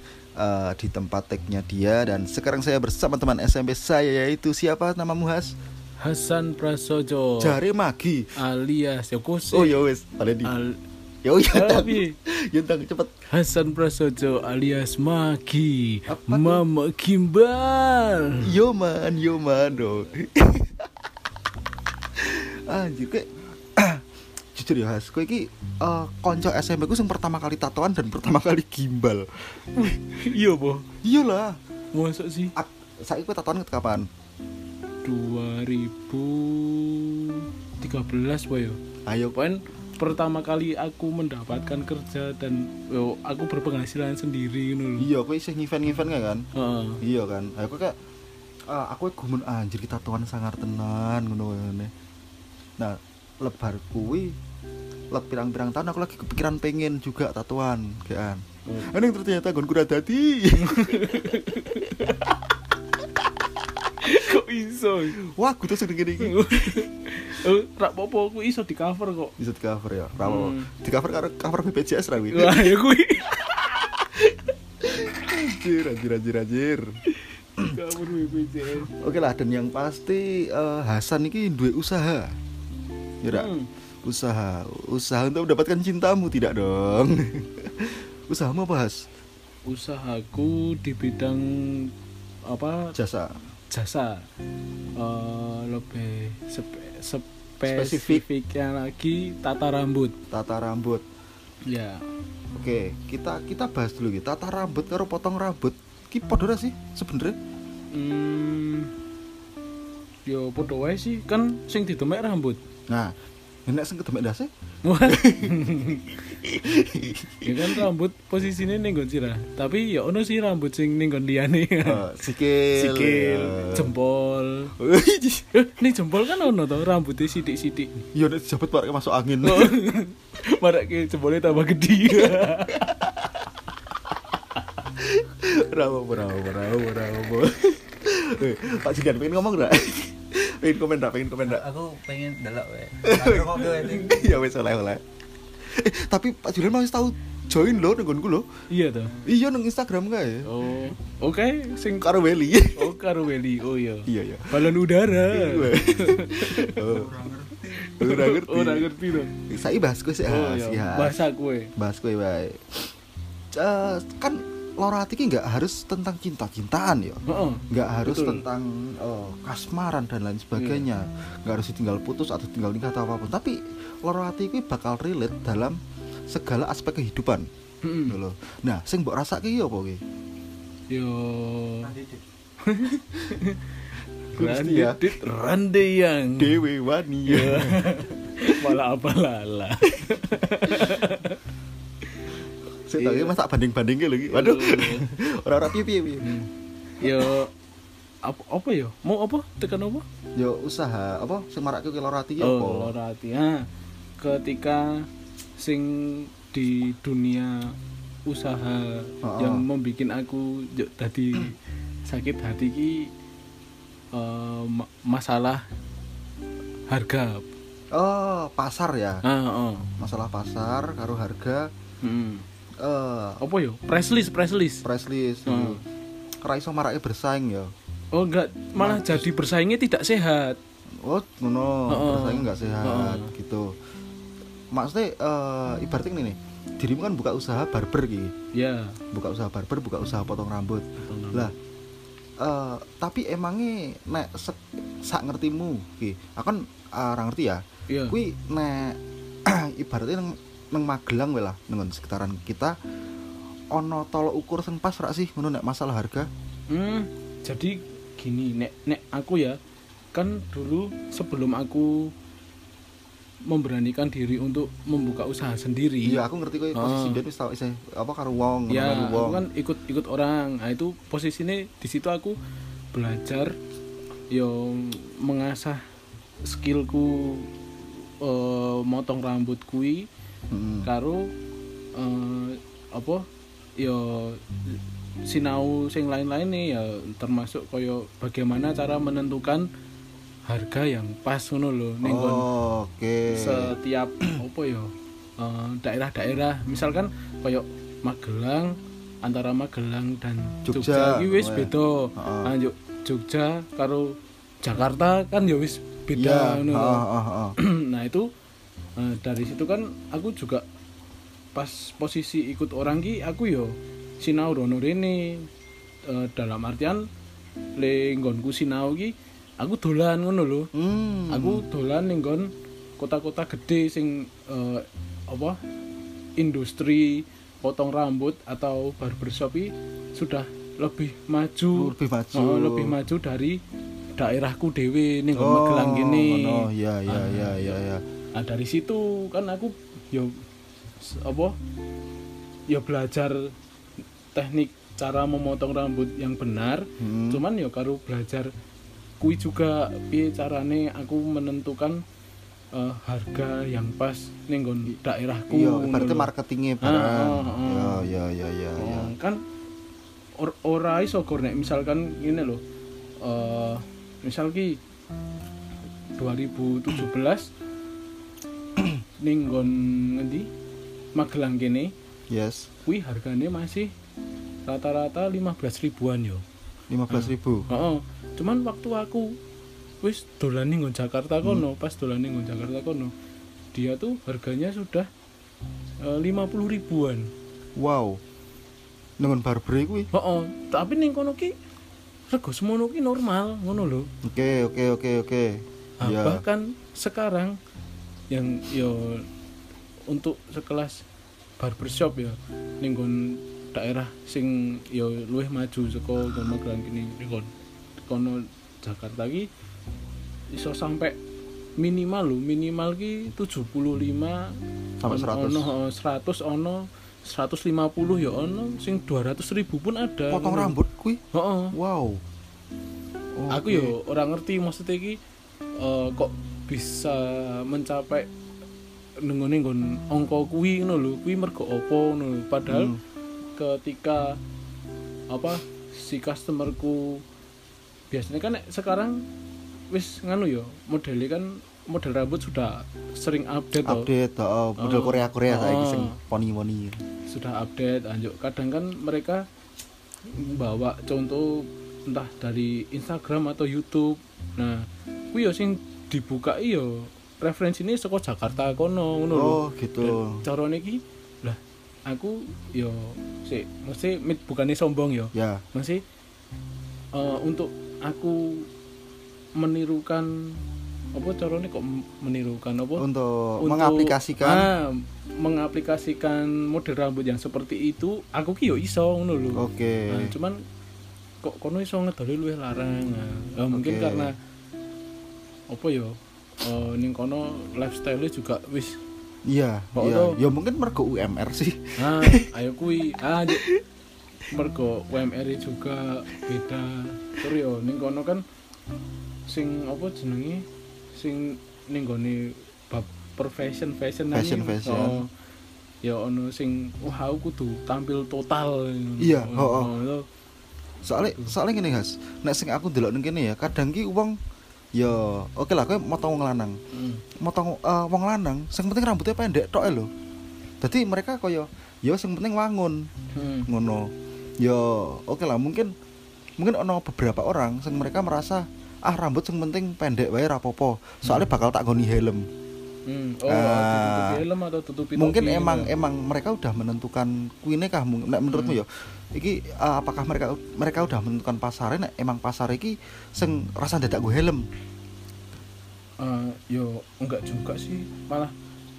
uh, di tempat tagnya dia dan sekarang saya bersama teman SMP saya yaitu siapa namamu Has? Hasan Prasojo Jare Magi. alias Yokose Oh ya wes. Al- Yo ya. Tapi- Ya tang cepet. Hasan Prasojo alias Magi Apa tuh? Mama Gimbal Yo man, yo man dong. Anjir kayak jujur ya Has, kowe iki eh, konco SMP ku sing pertama kali tatoan dan pertama kali gimbal. Iya boh Iyalah. Masuk sih Ak- Saiki kowe tatoan ket kapan? 2013 boh yo Ayo Pokoknya pertama kali aku mendapatkan kerja dan yo, aku berpenghasilan sendiri gitu loh. Iya, kowe isih ngiven-ngiven gak kan? Heeh. Iya kan. Kowe kayak ah, aku gumun anjir kita tatoan sangar tenan ngono ngene. Nah, lebar kuwi let pirang-pirang tahun aku lagi kepikiran pengen juga tatoan, kan. Oh. Aneh ternyata gonku udah dadi. Kok iso? Wah, aku tuh sedeng gini Eh, rak popo aku iso di cover kok. Bisa di cover ya. Rawo. Hmm. Di cover karo cover BPJS ra kuwi. Wah, ya kuwi. Anjir, anjir, anjir, anjir. Cover BPJS. Oke lah, dan yang pasti eh, Hasan ini duwe usaha. Ya Ra? Hmm. Usaha, usaha untuk mendapatkan cintamu tidak dong? Usahamu apa, Has? Usahaku di bidang apa Jasa. jasa Eh, lebih spe- Spesifik. Spesifiknya lagi tata rambut Tata rambut. ya Oke, kita kita bahas dulu gitu. Tata rambut karo potong rambut. Ki ora sih sebenarnya? hmm, yo podo wae sih kan sing didemek rambut Nah, nek sing kedemek ndase? Wah. ya kan rambut posisinya ning nggon sirah tapi ya ono sih rambut sing ning nggon liyane Eh, sikil. sikil ya. jempol Wih, eh jempol kan ono to rambutnya sidik-sidik Iya, nek jabat parek masuk angin. Marak ke jempolnya tambah gede. Bravo, bravo, bravo, bravo. Eh, Pak Julian pengen ngomong enggak? Pengen komen enggak? Pengen komen enggak? aku pengen delok we rokok gue ini ya wes oleh oleh. Eh, tapi Pak Julian mau tahu join lo nenggonku lo. iya toh. Iya nang Instagram kae. Oh, oke, sing Karo Weli. oh karo Weli. Oh iya. iya iya. Balon udara. Oh. Ora ngerti. Oh, ora ngerti toh. Saya bahas kowe sih, Oh Has, iya. ya. Bahasa kue. bahas kowe wae. Eh, kan loro hati nggak harus tentang cinta-cintaan ya. Heeh. nggak harus Betul. tentang oh, kasmaran dan lain sebagainya nggak harus tinggal putus atau tinggal nikah atau apa pun tapi loro hati ini bakal relate dalam segala aspek kehidupan Heeh. gitu loh. nah sing mbok rasa ki apa ki Yo. Ya. Randit Rande yang dewe wani Iya. malah apa lala. saya tahu Iya. masa banding banding lagi waduh orang orang piye piye piye Yo apa apa yo? Mau apa? Tekan apa? yo usaha apa sing marak ki hati ki Oh, ketika sing di dunia usaha Oh, yang oh. membuat aku tadi sakit hati ki ma- masalah harga. oh pasar ya Ah, oh. masalah pasar karo harga Hmm. Eh Apa yo? Press list, press list. price list Hmm. Ora iso maraknya bersaing ya Oh, enggak, malah jadi bersaingnya tidak sehat. Oh, ngono. Heeh. Rasanya nggak sehat Heeh. gitu. Maksudnya eh ibaratnya ini nih, dirimu kan buka usaha barber gitu. Ya. Buka usaha barber, buka usaha potong rambut. Lah, eh tapi emangnya nek sak ngertimu ki, aku kan ora ngerti ya. Iya. Kuwi nek ibaratnya nang Magelang we lah, nang sekitaran kita ono tolok ukur sing pas rak sih ngono nek masalah harga. Hmm, jadi gini, nek nek aku ya kan dulu sebelum aku memberanikan diri untuk membuka usaha sendiri. Iya, aku ngerti kok posisi Ah. dia wis apa karo wong, Ya, karo aku wong. kan ikut ikut orang. Nah, itu posisinya di situ aku belajar yo mengasah skillku eh, motong rambut kui Mm. karo eh, apa yo sinau sing lain-lain nih ya termasuk koyo bagaimana cara menentukan harga yang pas ngono lho ning Oh, oke. setiap apa ya eh, daerah-daerah misalkan koyo Magelang antara Magelang dan Jogja. Jogja iki wis ya. beda. Nah, Jog- Jogja karo Jakarta kan ya wis beda ngono heeh, heeh. nah itu eh, dari situ kan aku juga pas posisi ikut orang ki aku yo sinau rono rene Eh, dalam artian le nggonku sinau ki aku dolan ngono lho Hmm. aku dolan ning nggon kota-kota gede sing eh, apa industri potong rambut atau barbershop sudah lebih maju lebih maju. Oh, lebih maju dari daerahku dewe ning nggon Oh, Magelang gini Oh, iya iya Ah, iya iya iya. Nah, dari situ kan aku yo s- apa ya belajar teknik cara memotong rambut yang benar Hmm. cuman ya karo belajar kui juga piye carane aku menentukan eh, harga yang pas ning daerahku Iya, berarti marketingnya Ah, barang. ah, ah. Ya ya ya ya ya. Oh, kan or, ora iso nek misalkan ini loh eh misal ki 2017 ning nggon ngendi Magelang kene Yes. kuwi harganya masih rata-rata 15 ribuan yo 15.000. Heeh. Cuman waktu aku wis dolan ning nggon Jakarta Hmm. kono, pas dolan ning nggon Jakarta kono, dia tuh harganya sudah eh, 50 ribuan. Wow. Dengan barber kuwi. Heeh, tapi ning kono ki rego semono ki normal, ngono lho. Oke oke oke oke. Nah, Ya. Bahkan sekarang yang yo untuk sekelas barbershop ya ning nggon daerah sing yo luwih maju saka nggon Magelang kini ning nggon kono Jakarta ki iso sampai minimal lho, minimal ki 75 Sampai 100. ono heeh, 100 ono 150 ya ono sing 200 ribu pun ada Potong ngono. rambut kuwi. Heeh. Wow. aku Oke. yo orang ngerti maksudnya iki eh, kok bisa mencapai nengone nggon angka kuwi ngono lho kuwi mergo apa ngono padahal Hmm. ketika apa si customerku biasanya kan sekarang wis nganu yo modelnya kan model rambut sudah sering update toh. update oh, model Oh. Korea Korea Oh. sing poni-poni. sudah update anjuk kadang kan mereka bawa contoh entah dari Instagram atau YouTube nah kuwi yo sing dibuka yo referensinya saka Jakarta kono ngono lho Oh, gitu. carane iki lah aku yo sik mesti mit bukannya sombong yo Ya. masih eh, untuk aku menirukan apa caranya kok menirukan apa Untuk, untuk mengaplikasikan ah, mengaplikasikan model rambut yang seperti itu aku ki yo iso ngono lho Oke. Nah, cuman kok kono iso ngedoli luwih larang nah, eh, mungkin Oke. karena apa yo eh, ning kono lifestyle juga wis Iya, iya. Ya mungkin mergo UMR sih. ah ayo kuwi ah mergo UMR juga beda terus yo ning kono kan sing apa jenenge sing ning gone bab profession fashion Fashion, iki. fashion. Oh, ya ono sing wah aku kudu tampil total Iya, oh, oh, oh. Soalnya soalnya ngene, Has. Nek sing aku ndelok ning kene ya, kadang ki wong ya oke lah kowe motong wong lanang. Hmm. Motong eh, wong lanang, sing penting rambutnya pendek tok lho. Dadi mereka kaya ya sing penting wangun Hmm. ngono. Ya oke lah mungkin mungkin ono beberapa orang sing mereka merasa ah rambut sing penting pendek wae rapopo. Soalnya bakal tak goni helm. Hmm. Oh, helm atau tutupi mungkin topi emang gitu. emang mereka udah menentukan kuine kah menurutmu Hmm. ya iki uh, apakah mereka mereka udah menentukan pasarnya emang pasar iki sing rasa dadak gue helm Eh, yo enggak juga sih malah